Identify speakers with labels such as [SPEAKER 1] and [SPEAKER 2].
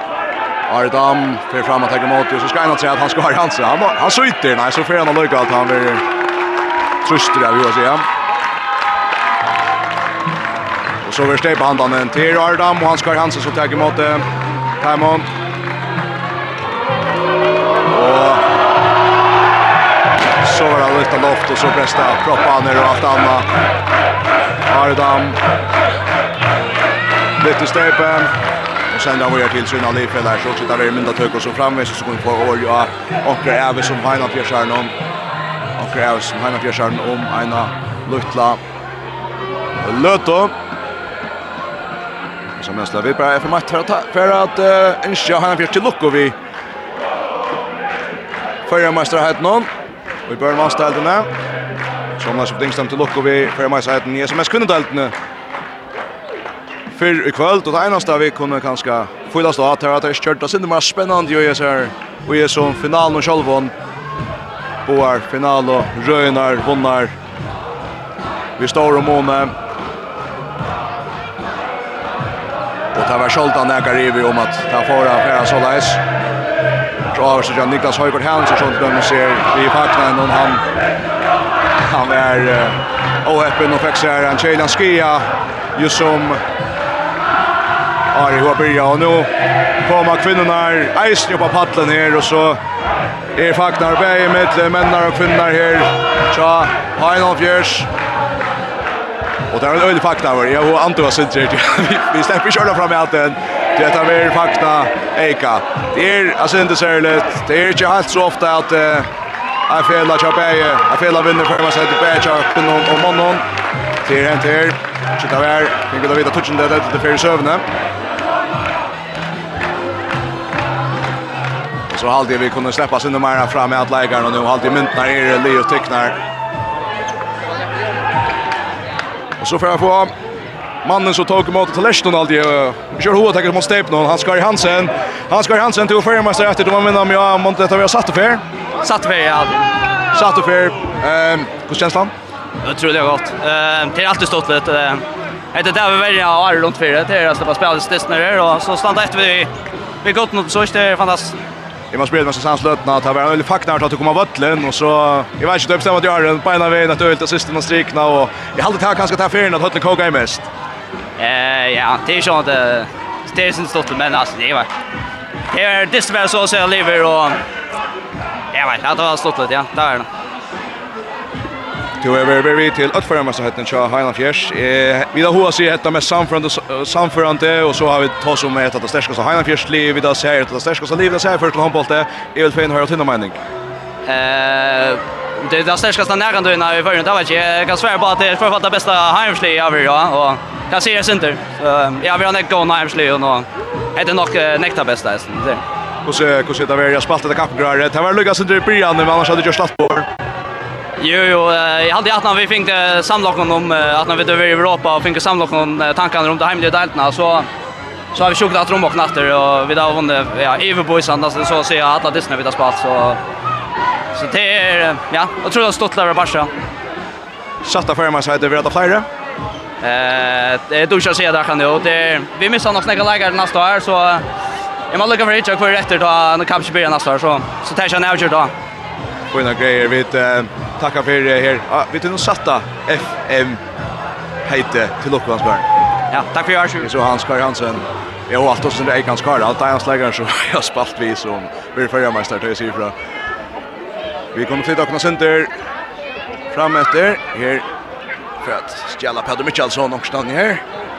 [SPEAKER 1] Ari Dam fyrir fram at tegge mot og så skal han tre at han skal ha hans. han, han syter, nei så fyrir han og lukka han vil trustre av hva sier og så vil steipa handan en til Ari Dam og han ha hans så tegge mot Taimond detta loft och så bästa proppa ner och allt annat. Ardam. Lite stepen. Och sen då var jag till sina liv där så sitter vi mynda tök och så framme så går vi på år ja och även som Heina Piersson om och även som Heina Piersson om ena lutla Lötto som mest vi bara är för match för att önska han till lucka vi Förra mästare hade någon Og i børn masterdeltene. Som Lars Dingstam til Lukko vi fyrir meg sæten i SMS kvinnedeltene. Fyrr i kvöld, og det eneste vi kunne kanskje fyllast av at det er kjørt, det er mer jo i SR, og i sånn finalen og sjølvån, boar final og røynar, vunnar, vi står om måne, og det var nekar jeg river om at det er foran fyrir såleis vart av så av Niklas Høygaard Hansen som dømmer ser i fakten och han han är oöppen och fixar en Chilan Skia just som Ari Håberga och nu kommer kvinnorna eisen på paddeln här och så är faknar bäge med männar och kvinnor här tja, Heinolf Jörs och det är en öjlig faknar jag och Anto har det. vi släpper köra fram i allt Det är fakta Eka. Det är alltså inte särskilt. Det är inte alls så ofta att Jag fela Chapeje. Jag fela vinner för vad sätter Pecha kunde hon och mannen. Det är inte här. Titta här. Vi går vidare touchen där till för sövne. Så halde vi kunde släppa sig nummer fram med att lägga och nu halde myntna är Leo Tycknar. Och så får jag få mannen som tog emot till Leshton alltid. Vi kör hoa tackar mot Stepnon. Han ska i Hansen. Han ska i Hansen till förmästare efter de har minnat med jag måste detta vi har satt för.
[SPEAKER 2] Satt för ja.
[SPEAKER 1] Satt för. Ehm, hur känns det?
[SPEAKER 2] Jag tror det är gott. Ehm, det är alltid stått lite. Det där vi väljer att ha runt fyra. det. Är alltså bara spelas sist och så stannar efter vi vi gott något så är det fantastiskt.
[SPEAKER 1] Jag måste spela med Sans Lötna att ha varit väldigt facknar att komma vattlen och så jag vet inte det bestämmer att göra den på ena vägen att ölt och sisten och strikna och jag hade tagit ganska ta färden att hålla koka i mest.
[SPEAKER 2] Eh ja, det är ju inte det är sin stort men alltså det var det är det var så så lever och jag vet att det var stort ja, där är det.
[SPEAKER 1] Du är very very till att forma så heter Shaw Highland Fjärs. Eh vi då hur sig detta med samförande samförande och så har vi tagit som heter det så Highland Fjärs liv vi då ser det stärkaste liv det ser till handboll Jag vill få in höra till mening.
[SPEAKER 2] Eh det där stärskaste när vi förrun det var inte jag kan svära på att det är författar bästa Heimsli av er ja och jag ser det Ja, vi har ha näck gå Heimsli och nå är nog näkta bästa hästen så
[SPEAKER 1] och så hur ser det vara jag spaltade kappgröret det var Lucas inte i början men annars hade jag slått på.
[SPEAKER 2] Jo, jo, jag hade att när vi fick samlocken om att när vi över Europa och fick samlocken om tankarna om det hemliga deltarna så så har vi sjukt att rum och natter och vi har vunnit ja, Everboys annars så ser jag alla Disney vi har spalt så Så det är, ja, jag tror det har stått över Barca.
[SPEAKER 1] Satta skärmar så heter vi att flyga.
[SPEAKER 2] Eh, det är duschar se där kan det. Det vi missar nog snäga lägger nästa år så jag måste lucka för hitcha för efter då när kanske blir nästa år så så tar jag nöjer då.
[SPEAKER 1] Fina grejer vi tackar för det här. Ja, vi tar nog satta FM heter till Locklandsberg.
[SPEAKER 2] Ja, tack för er.
[SPEAKER 1] Så Hans Karl Hansen. Jag har alltid sån där kan skara. allt hans lägger så jag spalt vi som blir förra mästare till sig från Vi kommer flytta okna center fram efter. Här för att stjäla Pedro Michelsson och stanna här.